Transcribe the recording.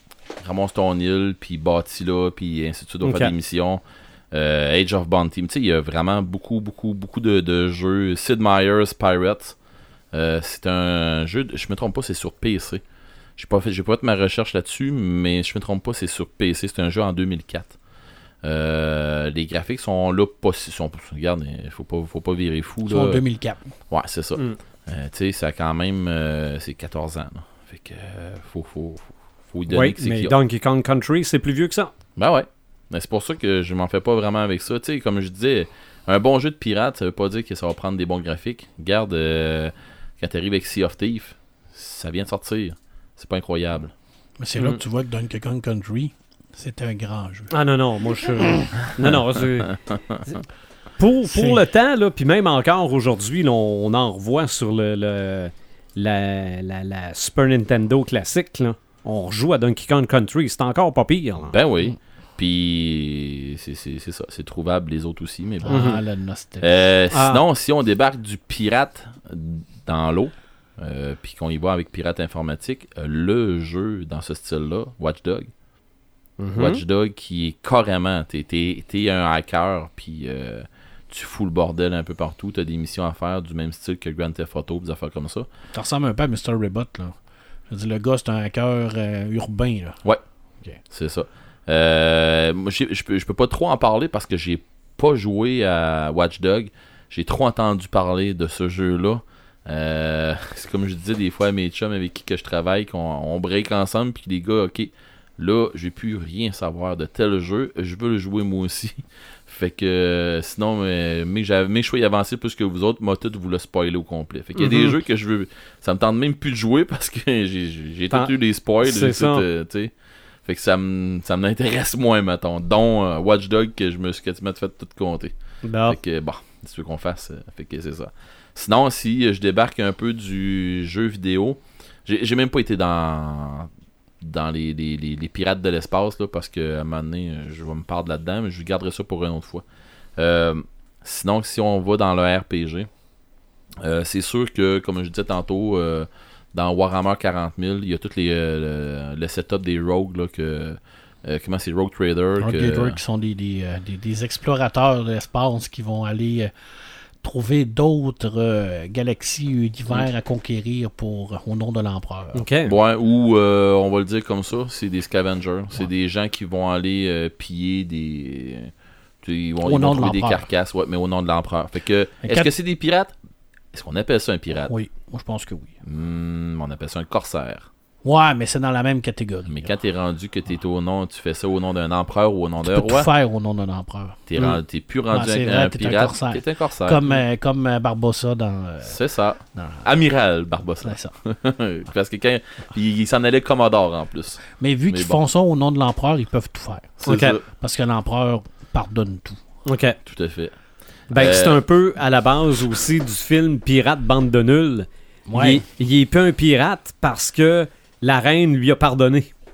ramasse ton île, puis bâti là, puis ainsi de suite, on Ok. fait des missions. Age of Bounty. Tu sais, il y a vraiment beaucoup, beaucoup, beaucoup de, de jeux. Sid Meier's Pirates. C'est un jeu, de- je me trompe pas, c'est sur PC. J'ai pas fait, j'ai pas fait ma recherche là-dessus, mais je me trompe pas, c'est sur PC. C'est un jeu en 2004. Euh, les graphiques sont là pas si- sont regarde il faut pas faut pas virer fou Ils sont en là. 2004. ouais c'est ça Mm. Euh, tu sais ça a quand même euh, c'est 14 ans là. fait que euh, faut faut faut, faut y donner Oui, que c'est mais qu'il y a. Donkey Kong Country, c'est plus vieux que ça. ben ouais Mais c'est pour ça que je m'en fais pas vraiment avec ça tu sais comme je disais un bon jeu de pirate ça veut pas dire que ça va prendre des bons graphiques regarde euh, quand t'arrives avec Sea of Thieves ça vient de sortir c'est pas incroyable Mais c'est là Mm. que tu vois que Donkey Kong Country, c'est un grand jeu. Ah non, non, moi je. non, non, c'est. Pour, pour le temps, là, puis même encore aujourd'hui, on, on en revoit sur le, le- la, la, la Super Nintendo classique. Là. On rejoue à Donkey Kong Country, c'est encore pas pire. là. ben oui puis c'est c'est- c'est ça c'est trouvable les autres aussi mais bon Ah, la nostalgie. Euh, Ah. Sinon, si on débarque du pirate dans l'eau, euh, puis qu'on y va avec pirate informatique, euh, le jeu dans ce style-là, Watch Dog, Mhm. Watch Dog qui est carrément, t'es, un hacker, puis euh, tu fous le bordel un peu partout, t'as des missions à faire du même style que Grand Theft Auto, des affaires comme ça. Ça ressemble un peu à Mr. Robot, là. Je veux dire, le gars, c'est un hacker euh, urbain, là. C'est ça. Moi, je peux, peux pas trop en parler parce que j'ai pas joué à Watch Dog. J'ai trop entendu parler de ce jeu-là. Euh, c'est comme je disais des fois à mes chums avec qui que je travaille, qu'on on break ensemble, puis les gars, ok, là, j'ai plus rien savoir de tel jeu, je veux le jouer moi aussi. Fait que sinon, mais mes choix y plus que vous autres, moi tout vous le spoiler au complet. Fait qu'il y a des Mhm. jeux que je veux. Ça me tente même plus de jouer parce que j'ai tout eu des spoils. C'est tout, euh. Fait que ça me ça m'intéresse moins, mettons. Dont euh, Watch Dog que je me suis quasiment fait tout compter. Fait que bon, tu veux qu'on fasse, euh, fait que c'est ça. Sinon, si je débarque un peu du jeu vidéo, j'ai même pas été dans dans les, les, les- les pirates de l'espace là, parce que à un moment donné, je vais me perdre là-dedans, mais je garderai ça pour une autre fois. Euh, sinon, si on va dans le RPG, euh, c'est sûr que, comme je disais tantôt, euh, dans Warhammer 40 000, il y a tout les, le, le setup des rogues, là, que, euh, comment c'est, Rogue Trader. Rogue que- Trader qui sont des, des, des- des explorateurs de l'espace qui vont aller trouver d'autres euh, galaxies, univers à conquérir pour au nom de l'empereur. OK. Ouais, ou euh, on va le dire comme ça, c'est des scavengers. C'est des gens qui vont aller euh, piller des. Ils vont, Au ils vont nom de trouver des carcasses, ouais, mais au nom de l'empereur. Fait que, est-ce quand- que c'est des pirates? Est-ce qu'on appelle ça un pirate? Oui, moi je pense que oui. Hmm, On appelle ça un corsaire. Ouais, mais c'est dans la même catégorie. Mais quand t'es rendu que t'es au nom, tu fais ça au nom d'un empereur ou au nom tu d'un peux tout roi, faire au nom d'un empereur. t'es Mm. rendu- t'es plus rendu un, vrai, un t'es un pirate, corsaire. t'es un corsaire. Comme, euh, comme euh, Barbossa dans. euh, C'est ça. dans- Amiral Barbossa. c'est ça. Parce que quand. Puis il s'en allait Commodore en plus. Mais vu Mais qu'ils bon. font ça au nom de l'empereur, ils peuvent tout faire. C'est Ok. ça. Parce que l'empereur pardonne tout. OK. Tout à fait. Ben, Euh, c'est un peu à la base aussi du film Pirate Bande de Nuls. Ouais. Il, est- il est plus un pirate parce que la reine lui a pardonné.